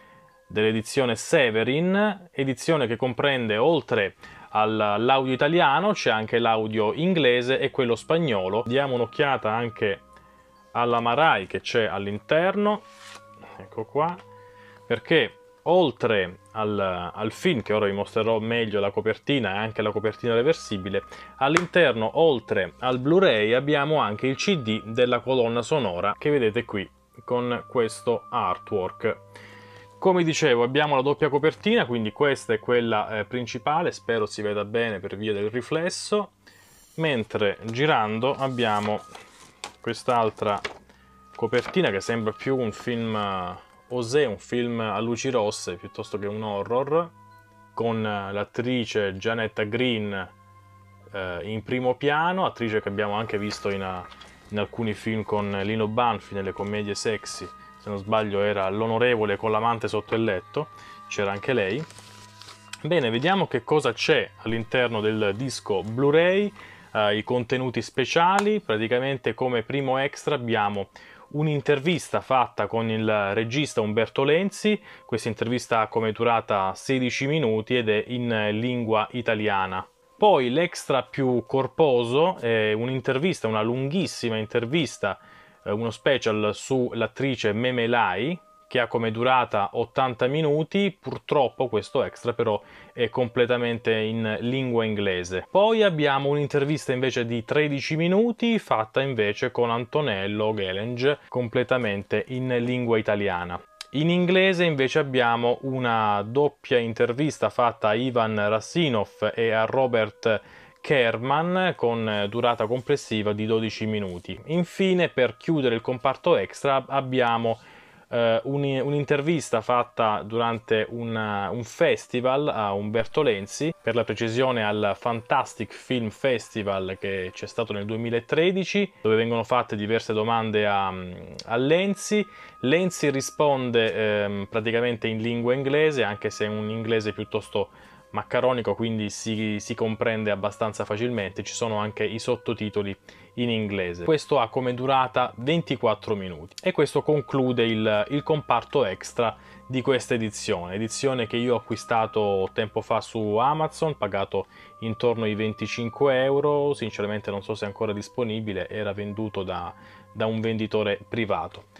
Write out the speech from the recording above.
dell'edizione Severin, edizione che comprende oltre all'audio italiano, c'è anche l'audio inglese e quello spagnolo. Diamo un'occhiata anche alla Marai che c'è all'interno, ecco qua, perché oltre al, al, film, che ora vi mostrerò meglio la copertina e anche la copertina reversibile, all'interno, oltre al Blu-ray, abbiamo anche il CD della colonna sonora che vedete qui con questo artwork. Come dicevo abbiamo la doppia copertina, quindi questa è quella eh, principale, spero si veda bene per via del riflesso, mentre girando abbiamo quest'altra copertina che sembra più un film uh, Osè, un film a luci rosse piuttosto che un horror, con uh, l'attrice Janetta Green uh, in primo piano, attrice che abbiamo anche visto in, uh, in alcuni film con Lino Banfi nelle commedie sexy, se non sbaglio era l'onorevole con l'amante sotto il letto, c'era anche lei. Bene, vediamo che cosa c'è all'interno del disco Blu-ray, eh, i contenuti speciali, praticamente come primo extra abbiamo un'intervista fatta con il regista Umberto Lenzi, questa intervista ha come durata 16 minuti ed è in lingua italiana. Poi l'extra più corposo è un'intervista, una lunghissima intervista eh, uno special sull'attrice Meme Lai che ha come durata 80 minuti, purtroppo questo extra però è completamente in lingua inglese. Poi abbiamo un'intervista invece di 13 minuti fatta invece con Antonello Geleng completamente in lingua italiana. In inglese invece abbiamo una doppia intervista fatta a Ivan Rassinov e a Robert Kerman con durata complessiva di 12 minuti. Infine, per chiudere il comparto extra, abbiamo eh, un'intervista fatta durante una, un festival a Umberto Lenzi, per la precisione al Fantastic Film Festival che c'è stato nel 2013, dove vengono fatte diverse domande a, a Lenzi. Lenzi risponde eh, praticamente in lingua inglese, anche se è un inglese piuttosto maccaronico, quindi si, si, comprende abbastanza facilmente, ci sono anche i sottotitoli in inglese. Questo ha come durata 24 minuti. E questo conclude il, il comparto extra di questa edizione, edizione che io ho acquistato tempo fa su Amazon, pagato intorno ai 25 euro, sinceramente non so se è ancora disponibile, era venduto da, da un venditore privato.